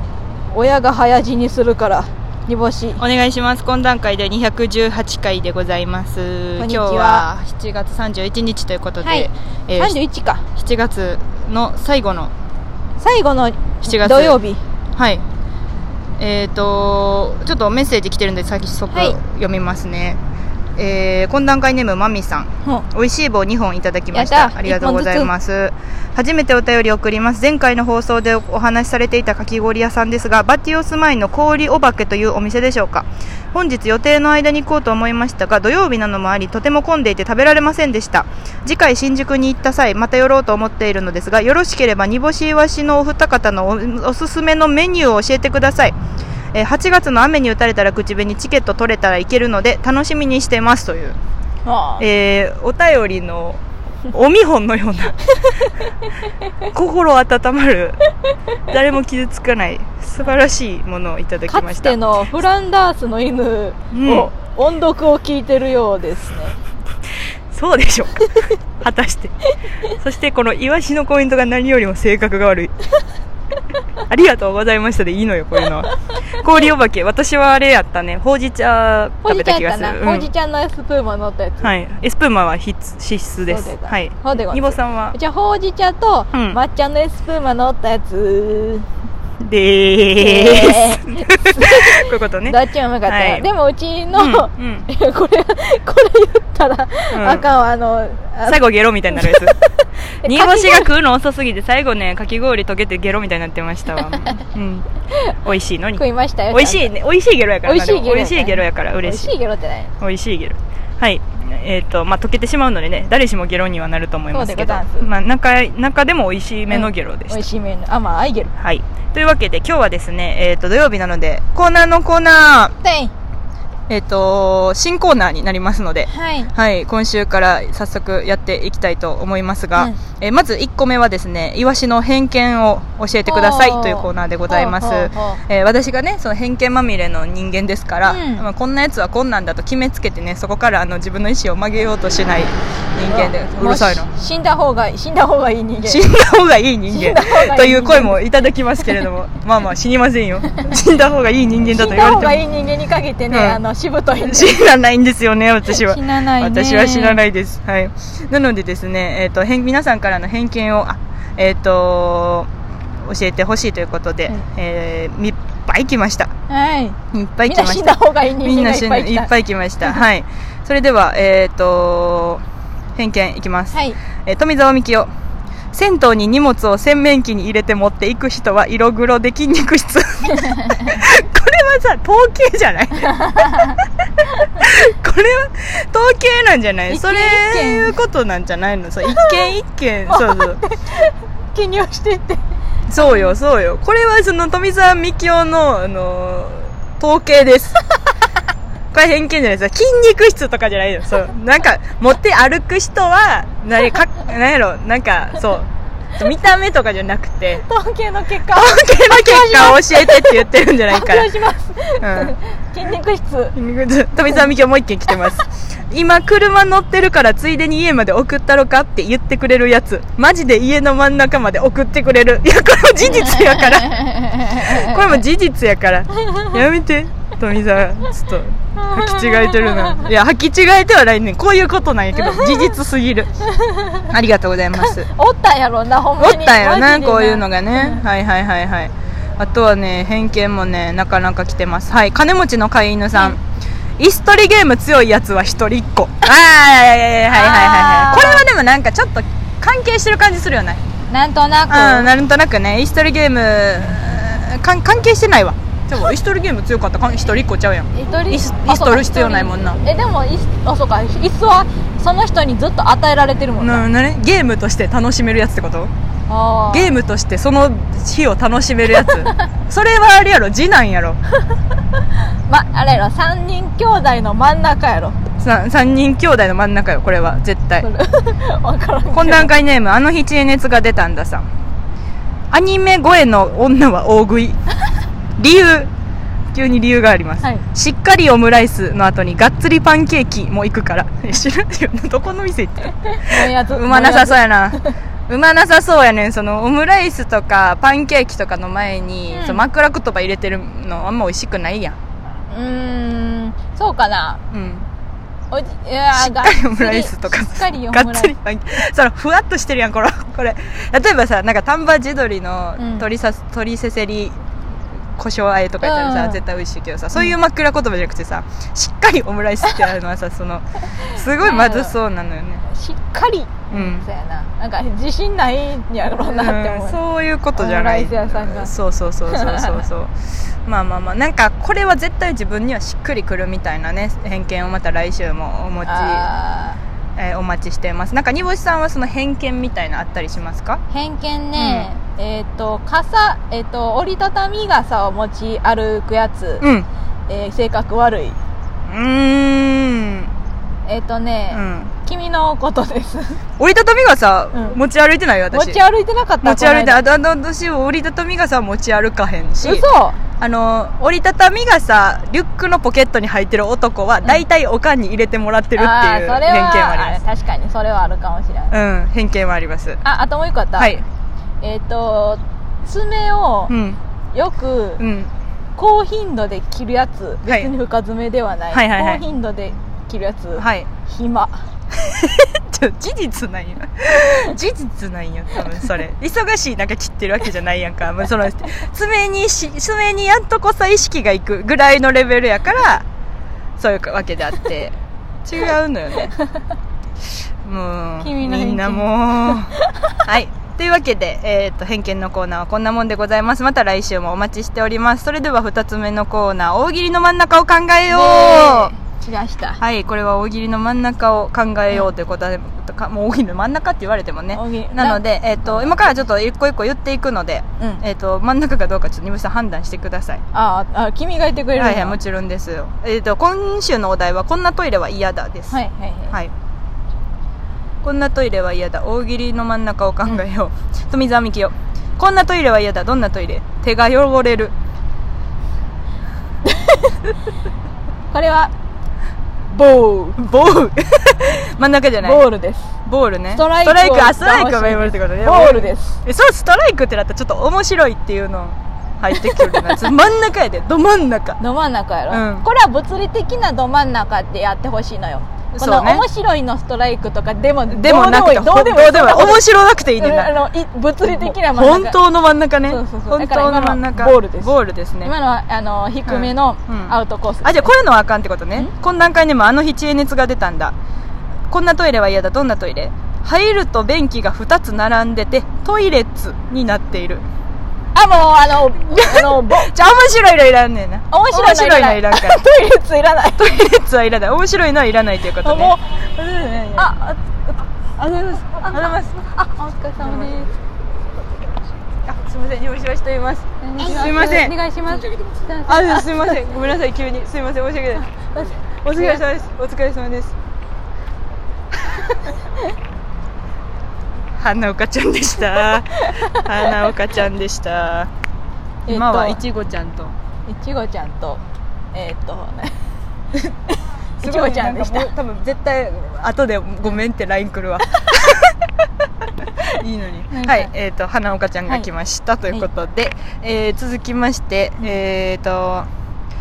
親が早死にするから煮干しお願いします懇談会で218回でございますこ今んに日ちはは7月31日ということで、はいえー31か7月の最後の最後の7月土曜日はいえー、とちょっとメッセージ来てるんで先そこはい読みますね、えー懇談会ネームまみさんうん美味しい棒2本いただきましやたったありがとうございます初めてお便り送ります前回の放送でお話しされていたかき氷屋さんですがバティオス前の氷お化けというお店でしょうか本日予定の間に行こうと思いましたが土曜日なのもありとても混んでいて食べられませんでした次回新宿に行った際また寄ろうと思っているのですがよろしければ煮干しいわしのお二方のおおすすめのメニューを教えてくださいえー8月の雨に打たれたら口紅チケット取れたらいけるので楽しみにしてますというあーえーお便りのお見本のような 心温まる誰も傷つかない素晴らしいものをいただきかましつたてのフランダースの犬を、うん音読を聞いてるようですねそうでしょうか果たしてそしてこのイワシのポイントが何よりも性格が悪いありがとうございましたでいいのよこういうのは氷お化け私はあれやったねほうじ茶ほう食べじちゃたん気やがっすたるなほうじうんちゃんのエスプーマ乗ったやつはいエスプーマは必必須ですそうでだはいそうでございますにぼさんはじゃあほうじ茶とうん抹茶のエスプーマ乗ったやつ、でーす、えーこういうことね どっちも向かった、はいでもうちの、うんうんい やこれこれ言ったら、んあかんわあのあ最後ゲロみたいになるやつえ煮干しが食うの遅すぎて最後ねかき氷溶けてゲロみたいになってましたわ、うん、美味しいのに食いましたよ美味しちいね美味しいゲロやから美味しいゲロやか美ら味しいゲロやからゃんと美嬉味ししいいゲロってない美味しいゲロはいえーとまあ、溶けてしまうのでね誰しもゲロにはなると思いますけどそうでござんすまあ、中中でも美味しい目のゲロでした、美味しい麺のあまあアイゲロはい、というわけで今日はですね、えー、と土曜日なのでコーナーのコーナー、はいえー、と新コーナーになりますのではいはい、今週から早速やっていきたいと思いますが、うんえーまず1個目はですね、イワシの偏見を教えてくださいほうというコーナーでございますほうほうほう。えー私がね、その偏見まみれの人間ですから、うんまあ、こんなやつはこんなんだと決めつけてね、そこからあの自分の意思を曲げようとしない人間で、うるさいなも。う死んだ方がいい死んだ方がいい人間死んだ方がいい人死間んだ方がいい人間という声もいただきますけれども、まあまあ死にませんよ。死んだ方がいい人間だと死ん言だわ方がいれいても。人間に限ってね、うんあのしぶと いんで死なないんですよね、私は。死なないね私は知らいないです。はい。なのでですね、えっ、と、偏皆さんからの偏見を、あ、えっ、と、教えてほしいということで、うんえーいっぱい来ました。はいいっぱいみん来まな死しんた。だ方がいいみ人んな間がい死っんだぱいい来たっぱい来ました。はい。それでは、えっ、と、偏見いきます。はいえー富澤美樹夫。銭湯に荷物を洗面器に入れて持っていく人は色黒で筋肉質 これはさ統計じゃないこれは統計なんじゃない一そ軒れ一軒いうことなんじゃないのそう一軒一 軒そうそう記入してってそうよそうよこれはその富澤美樹夫の、あのー統計です これ偏見じゃないです筋肉質とかじゃないよそうなんか持って歩く人は何 か何やろなんかそう見た目とかじゃなくて統計の結果統計の結果を教えてって言ってるんじゃない発か表しますら、うん筋肉質富澤美京もう一件来てます今車乗ってるからついでに家まで送ったろかって言ってくれるやつマジで家の真ん中まで送ってくれるいやこれも事実やからこれも事実やからやめて富澤ちょっと履き違えてるないや履き違えてはないねんこういうことなんやけど事実すぎるありがとうございますおったんやろなほんおまっにたんよマなジでこういうのがねはいはいはいはいあとはね偏見もねなかなか来てますはい金持ちの飼い犬さん、椅子取りゲーム強いやつは一人っ子ああはいはいはいはいはいあーこれはでもなんかちょっと関係してる感じするよねなんとなくうんなんとなくね椅子取りゲームうんかん関係してないわでも椅子取りゲーム強かったかん一人っ子ちゃうやん一人椅子あ椅子取る必要ないもんなそうか一人えでも椅子あそうか椅子はその人にずっと与えられてるもんなななねゲームとして楽しめるやつってことあゲームとしてその日を楽しめるやつそれはあれやろ次男やろーまあれやろ三人兄弟の真ん中やろ さ3人兄弟の真ん中よこれは絶対それわからんけど懇談会ネームあの日知恵熱が出たんだ さんアニメ声の女は大食い理由急に理由があります、はいしっかりオムライスの後にがっつりパンケーキも行くからえ知らんよどこの店行 ってもうやつうまなさそうやなうまなさそうやねんそのオムライスとかパンケーキとかの前に、うんその枕言葉入れてるのあんま美味しくないやん、うーんそうかなうん、おじいやしっかりオムライスとかしっかりオムがライスっつりパンケーキその ふわっとしてるやんこれこれ例えばさなんか丹波地鶏のうん鶏さ、鶏せせり胡椒あえとか言ったらさ、うん絶対美味しいけどさそういう枕言葉じゃなくてさしっかりオムライスってあるのはさそのすごいまずそうなのよねしっかりうんそうやななんか自信ないんやろうなって思う、うんそういうことじゃないオムライス屋さんがそうそうそうそうそうそう まあまあまあなんかこれは絶対自分にはしっくりくるみたいなね偏見をまた来週もお持ちあえーお待ちしていますなんか煮干しさんはその偏見みたいなあったりしますかー偏見ね、えっ、と傘えっ、と折りたたみ傘を持ち歩くやつ、うんうえー性格悪いーんえっ、とね、うん君のことです折りたたみ傘、うん持ち歩いてないよ私持ち歩いてなかった持ち歩いてこの間あとあの私折りたたみ傘は持ち歩かへんし嘘あの折りたたみ傘リュックのポケットに入ってる男は大体おかんに入れてもらってるっていうあ偏ー見それははありますあ確かにそれはあるかもしれない、うん偏見はありますああともう一個あった、はいえっ、と爪をうんよくうん高頻度で切るやつ、はい別に深爪ではない,、はいはいはい高頻度で切るやつ、はい暇 ちょ事実なんや事実なんや多分それ忙しいなんか切ってるわけじゃないやんか、まあ、その爪にし爪にやっとこさ意識がいくぐらいのレベルやからそういうわけであって違うのよねもう君の偏見みんなもうはいというわけで、えー、と偏見のコーナーはこんなもんでございますまた来週もお待ちしておりますそれでは2つ目のコーナー大喜利の真ん中を考えよう、う違したはい、これは大喜利の真ん中を考えようということで、かもう大喜利の真ん中って言われてもね大喜利なので、えっと今からちょっと一個一個言っていくので、うんえっと真ん中かどうかちょっと二部さん判断してくださいあーあ君がいてくれるのはいはいもちろんですよ、えっと今週のお題は「こんなトイレは嫌だ」です、はいいはいはいはい、こんなトイレは嫌だ大喜利の真ん中を考えよう、富澤美樹よこんなトイレは嫌だどんなトイレ手が汚れるこれはボーボー 真ん中じゃないボールですボールねストライクストライクあをストライクが言われてことねボールですえそうストライクってなったらちょっと面白いっていうの入ってくる な真ん中やでど真ん中ど真ん中やろ、うんこれは物理的など真ん中でやってほしいのよこそのうね面白いのストライクとかでもでもなくてどうでもいいほどどううででももいいいい面白なくていいねんあなのい物理的な真ん本中当の真ん中ねそうそうそう本当の真んだ中から今のはボールですボールですね今のはあの低めのうんうんアウトコース、あじゃあこういうのはあかんってことねん懇談会にもあの日知恵熱が出たんだこんなトイレは嫌だどんなトイレ入ると便器が2つ並んでてトイレッツになっているあもうあのあのぼじゃあ面白いのいらんねんな面白いのいらな面白いのいいらん からトイレッツいらないトイレッツはいらない面白いのはいらないということねもうあああありがとうございますありがとうございますあお疲れ様ですあすみません用意しましていますすいませんお願いしますあすみませ んごめんなさい急にすみません申し訳ないお疲れ様ですお疲れ様です 花岡ちゃんでした花岡ちゃんでしたえっと今はいちごちゃんといちごちゃんとえーっといちごちゃんで しすたごいなんかもう多分絶対後でごめんって LINE 来るわ いいのになんかはいえっ、と花岡ちゃんが来ました、ということで、えー続きましてえっ、と